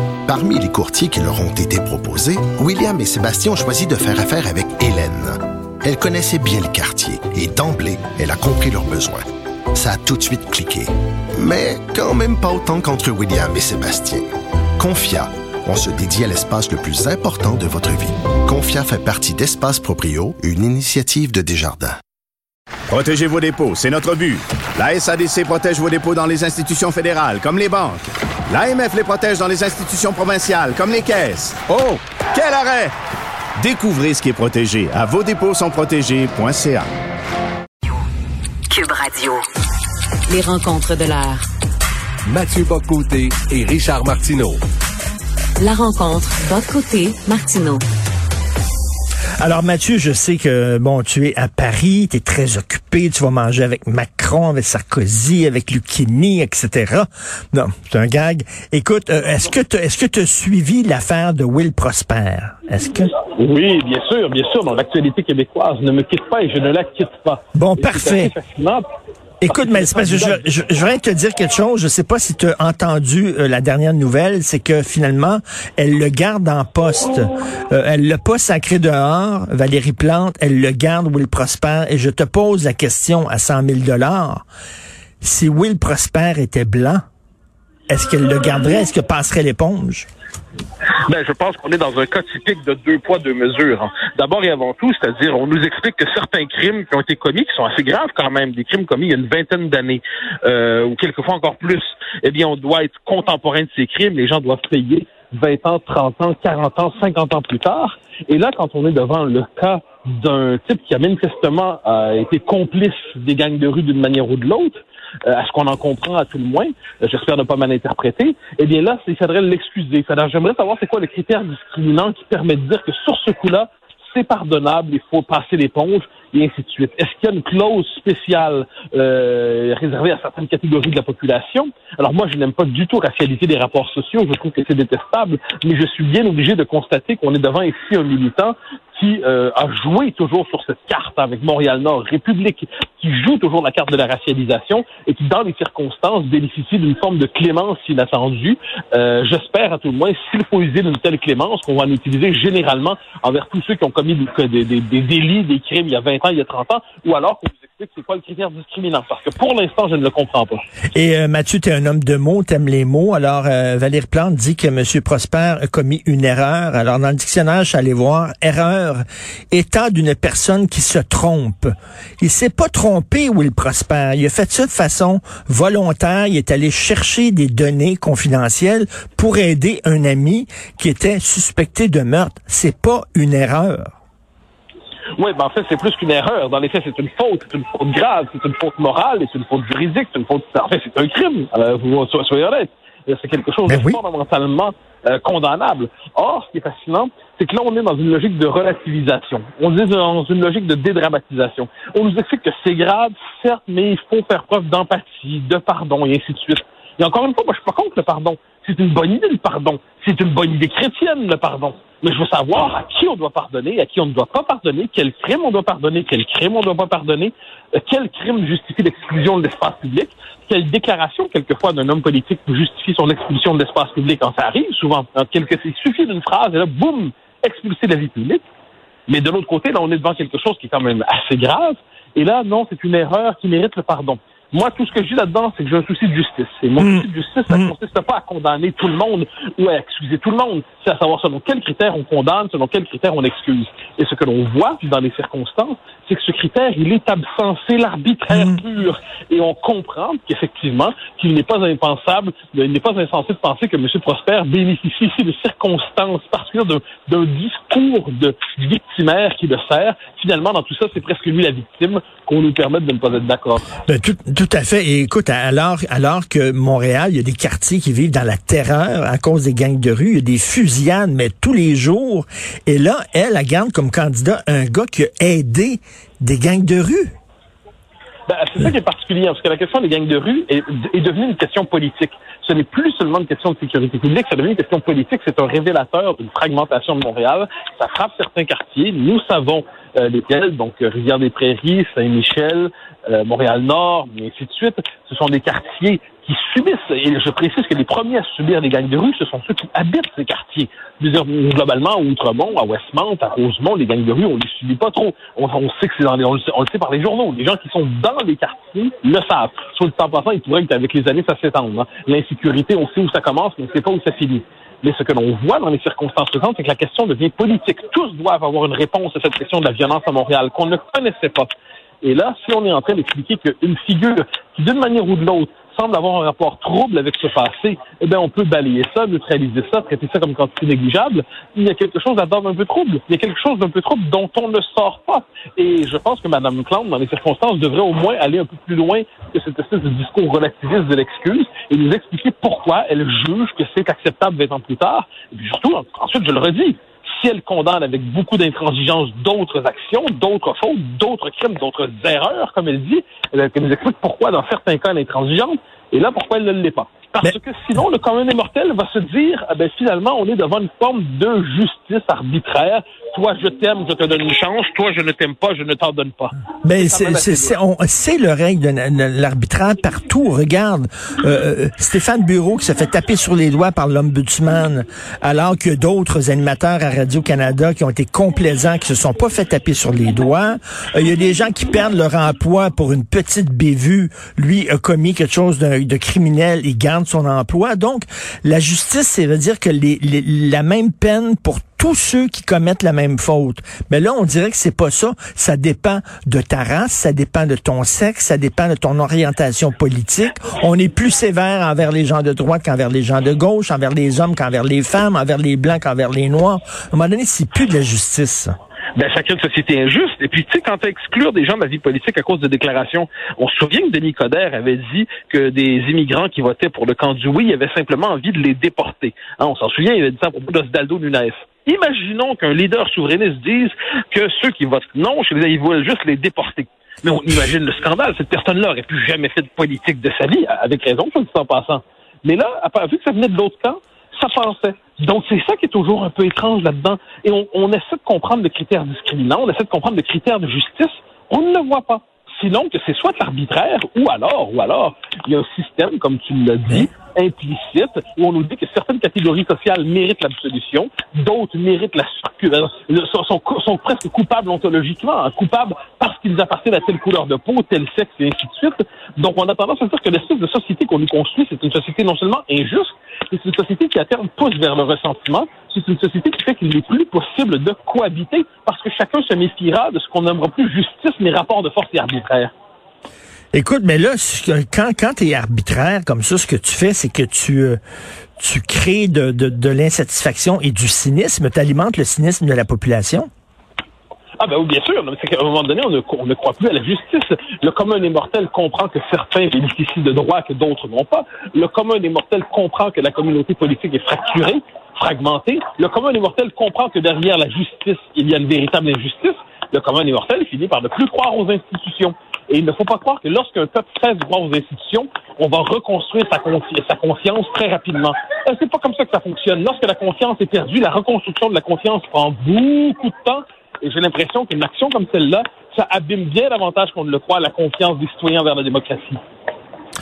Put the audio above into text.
Parmi les courtiers qui leur ont été proposés, William et Sébastien ont choisi de faire affaire avec Hélène. Elle connaissait bien le quartier et d'emblée, elle a compris leurs besoins. Ça a tout de suite cliqué. Mais quand même pas autant qu'entre William et Sébastien. Confia, on se dédie à l'espace le plus important de votre vie. Confia fait partie d'Espace Proprio, une initiative de Desjardins. Protégez vos dépôts, c'est notre but. La SADC protège vos dépôts dans les institutions fédérales, comme les banques. L'AMF les protège dans les institutions provinciales, comme les caisses. Oh, quel arrêt! Découvrez ce qui est protégé à vos dépôts sont protégés.ca. Cube Radio. Les rencontres de l'art. Mathieu Boccoté et Richard Martineau. La rencontre Bocoté Martineau. Alors Mathieu, je sais que bon, tu es à Paris, tu es très occupé, tu vas manger avec Macron, avec Sarkozy, avec Lucchini, etc. Non, c'est un gag. Écoute, euh, est-ce que tu est-ce que tu as suivi l'affaire de Will Prosper? Est-ce que? Oui, bien sûr, bien sûr. Dans l'actualité québécoise ne me quitte pas et je ne la quitte pas. Bon, Et parfait. Écoute, mais parce que je, je, voudrais te dire quelque chose. Je sais pas si tu as entendu euh, la dernière nouvelle, c'est que finalement, elle le garde en poste. Euh, elle l'a pas sacré dehors, Valérie Plante. Elle le garde Will Prosper. Et je te pose la question à 100 000 dollars. Si Will Prosper était blanc, est-ce qu'elle le garderait? Est-ce qu'elle passerait l'éponge? Ben, je pense qu'on est dans un cas typique de deux poids, deux mesures. hein. D'abord et avant tout, c'est-à-dire, on nous explique que certains crimes qui ont été commis, qui sont assez graves quand même, des crimes commis il y a une vingtaine d'années, euh, ou quelquefois encore plus, eh bien, on doit être contemporain de ces crimes. Les gens doivent payer 20 ans, 30 ans, 40 ans, 50 ans plus tard. Et là, quand on est devant le cas d'un type qui a manifestement euh, été complice des gangs de rue d'une manière ou de l'autre, euh, à ce qu'on en comprend à tout le moins, euh, j'espère ne pas mal interpréter, eh bien là, il faudrait l'excuser. J'aimerais savoir c'est quoi le critère discriminant qui permet de dire que sur ce coup-là, c'est pardonnable, il faut passer l'éponge, et ainsi de suite. Est-ce qu'il y a une clause spéciale euh, réservée à certaines catégories de la population? Alors moi, je n'aime pas du tout racialiser les rapports sociaux, je trouve que c'est détestable, mais je suis bien obligé de constater qu'on est devant ici un militant qui euh, a joué toujours sur cette carte avec Montréal-Nord, République, qui joue toujours la carte de la racialisation et qui, dans les circonstances, bénéficie d'une forme de clémence inattendue. Euh, J'espère, à tout le moins, s'il faut user d'une telle clémence, qu'on va en utiliser généralement envers tous ceux qui ont commis des, des, délits, des crimes il y a 20 il y a 30 ans, ou alors qu'on vous explique c'est quoi le critère discriminant. Parce que pour l'instant, je ne le comprends pas. Et euh, Mathieu, tu es un homme de mots, t'aimes les mots. Alors, euh, Valérie Plante dit que M. Prosper a commis une erreur. Alors, dans le dictionnaire, je suis allé voir, erreur, état d'une personne qui se trompe. Il s'est pas trompé, Will Prosper. Il a fait ça de façon volontaire. Il est allé chercher des données confidentielles pour aider un ami qui était suspecté de meurtre. C'est pas une erreur. Oui, ben en fait, c'est plus qu'une erreur. Dans les faits, c'est une faute, c'est une faute grave, c'est une faute morale, c'est une faute juridique, c'est une faute. En fait, c'est un crime. Euh, vous so- soyez honnête. C'est quelque chose Ben de oui. fondamentalement euh, condamnable. Or, ce qui est fascinant, c'est que là, on est dans une logique de relativisation. On est dans une logique de dédramatisation. On nous explique que c'est grave, certes, mais il faut faire preuve d'empathie, de pardon, et ainsi de suite. Et encore une fois, moi, je suis pas contre le pardon. C'est une bonne idée, le pardon. C'est une bonne idée chrétienne, le pardon. Mais je veux savoir à qui on doit pardonner, à qui on ne doit pas pardonner, quel crime on doit pardonner, quel crime on ne doit pas pardonner, euh, quel crime justifie l'exclusion de l'espace public, quelle déclaration, quelquefois, d'un homme politique pour justifier son expulsion de l'espace public quand ça arrive, souvent. Il suffit d'une phrase et là, boum, expulser de la vie publique. Mais de l'autre côté, là, on est devant quelque chose qui est quand même assez grave. Et là, non, c'est une erreur qui mérite le pardon. Moi, tout ce que je dis là-dedans, c'est que j'ai un souci de justice. Et mon Mm. souci de justice, ça ne consiste pas à condamner tout le monde ou à excuser tout le monde. C'est à savoir selon quels critères on condamne, selon quels critères on excuse. Et ce que l'on voit, dans les circonstances, c'est que ce critère, il est absent. C'est l'arbitraire Mm. pur. Et on comprend qu'effectivement, qu'il n'est pas impensable, il n'est pas insensé de penser que M. Prosper bénéficie ici de circonstances particulières d'un- d'un discours de victimaire qui le sert. Finalement, dans tout ça, c'est presque lui la victime qu'on nous permette de ne pas être d'accord. Tout, à fait. Et écoute, alors, alors que Montréal, il y a des quartiers qui vivent dans la terreur à cause des gangs de rue, il y a des fusillades, mais tous les jours. Et là, elle, elle garde comme candidat un gars qui a aidé des gangs de rue. Ben, c'est ça qui est particulier, parce que la question des gangs de rue est, devenue une question politique. Ce n'est plus seulement une question de sécurité publique, c'est devenu une question politique. C'est un révélateur d'une fragmentation de Montréal. Ça frappe certains quartiers. Nous savons lesquels, donc Rivière-des-Prairies, Saint-Michel, Montréal-Nord, et ainsi de suite, ce sont des quartiers qui subissent, et je précise que les premiers à subir les gangs de rue, ce sont ceux qui habitent ces quartiers. Dire, globalement, à Outremont, à Westmount, à Rosemont, les gangs de rue, on les subit pas trop. On, sait que c'est dans les, on le, sait, par les journaux. Les gens qui sont dans les quartiers le savent. Sur le temps passant, il pourrait qu'avec les années, ça s'étende. Hein. L'insécurité, on sait où ça commence, mais on sait pas où ça finit. Mais ce que l'on voit dans les circonstances présentes, c'est que la question devient politique. Tous doivent avoir une réponse à cette question de la violence à Montréal qu'on ne connaissait pas. Et là, si on est en train d'expliquer qu'une figure qui, d'une manière ou de l'autre, semble avoir un rapport trouble avec ce passé, eh bien, on peut balayer ça, neutraliser ça, traiter ça comme quantité négligeable. Il y a quelque chose là-dedans d'un peu trouble. Il y a quelque chose d'un peu trouble dont on ne sort pas. Et je pense que Mme Clown, dans les circonstances, devrait au moins aller un peu plus loin que cette espèce de discours relativiste de l'excuse et nous expliquer pourquoi elle juge que c'est acceptable 20 ans plus tard. Et puis surtout, ensuite, je le redis, si elle condamne avec beaucoup d'intransigeance d'autres actions, d'autres fautes, d'autres crimes, d'autres erreurs, comme elle dit, elle, nous explique pourquoi dans certains cas elle est intransigeante, et là pourquoi elle ne l'est pas. Parce que sinon, le commun des mortels va se dire, ah ben, finalement, on est devant une forme de justice arbitraire. Toi, je t'aime, je te donne une chance. Toi, je ne t'aime pas, je ne t'en donne pas. Ben, c'est le règle de l'arbitraire partout. Regarde, euh, euh, Stéphane Bureau qui se fait taper sur les doigts par l'ombudsman, alors que d'autres animateurs à Radio-Canada qui ont été complaisants, qui se sont pas fait taper sur les doigts. Euh, il y a des gens qui perdent leur emploi pour une petite bévue. Lui a commis quelque chose de, de criminel, il garde son emploi. Donc, la justice, ça veut dire que les, la même peine pour tous ceux qui commettent la même faute. Mais là, on dirait que c'est pas ça. Ça dépend de ta race, ça dépend de ton sexe, ça dépend de ton orientation politique. On est plus sévère envers les gens de droite qu'envers les gens de gauche, envers les hommes qu'envers les femmes, envers les blancs qu'envers les noirs. À un moment donné, c'est plus de la justice ben, ça crée une société injuste. Et puis, tu sais, quand exclure des gens de la vie politique à cause de déclarations, on se souvient que Denis Coderre avait dit que des immigrants qui votaient pour le camp du oui avaient simplement envie de les déporter. Hein, on s'en souvient, il avait dit ça à propos d'Osdaldo Nunes. Imaginons qu'un leader souverainiste dise que ceux qui votent non, ils veulent juste les déporter. Mais on imagine le scandale. Cette personne-là aurait plus jamais fait de politique de sa vie, avec raison, je le en passant. Mais là, vu que ça venait de l'autre camp, ça pensait. Donc, c'est ça qui est toujours un peu étrange là-dedans. Et on, on essaie de comprendre le critère discriminant, on essaie de comprendre le critère de justice. On ne le voit pas. Sinon, que c'est soit l'arbitraire, ou alors, ou alors, il y a un système, comme tu l'as dit, implicite, où on nous dit que certaines catégories sociales méritent l'absolution, d'autres méritent la euh, sont, sont, presque coupables ontologiquement, hein, coupables parce qu'ils appartiennent à telle couleur de peau, tel sexe, et ainsi de suite. Donc, on a tendance à dire que l'espèce de société qu'on nous construit, c'est une société non seulement injuste, c'est une société qui à terme pousse vers le ressentiment. C'est une société qui fait qu'il n'est plus possible de cohabiter parce que chacun se méfiera de ce qu'on nommera plus justice, mais rapport de force et arbitraire. Écoute, mais là, quand, quand tu es arbitraire comme ça, ce que tu fais, c'est que tu, euh, tu crées de, de, de l'insatisfaction et du cynisme, tu alimentes le cynisme de la population? Ah ben oui, bien sûr. C'est qu'à un moment donné, on ne, on ne, croit plus à la justice. Le commun des mortels comprend que certains bénéficient de droits que d'autres n'ont pas. Le commun des mortels comprend que la communauté politique est fracturée, fragmentée. Le commun des mortels comprend que derrière la justice, il y a une véritable injustice. Le commun des finit par ne plus croire aux institutions. Et il ne faut pas croire que lorsqu'un peuple cesse de croire aux institutions, on va reconstruire sa, sa confiance très rapidement. Euh, c'est pas comme ça que ça fonctionne. Lorsque la confiance est perdue, la reconstruction de la confiance prend beaucoup de temps et j'ai l'impression qu'une action comme celle-là, ça abîme bien davantage qu'on ne le croit la confiance des citoyens vers la démocratie.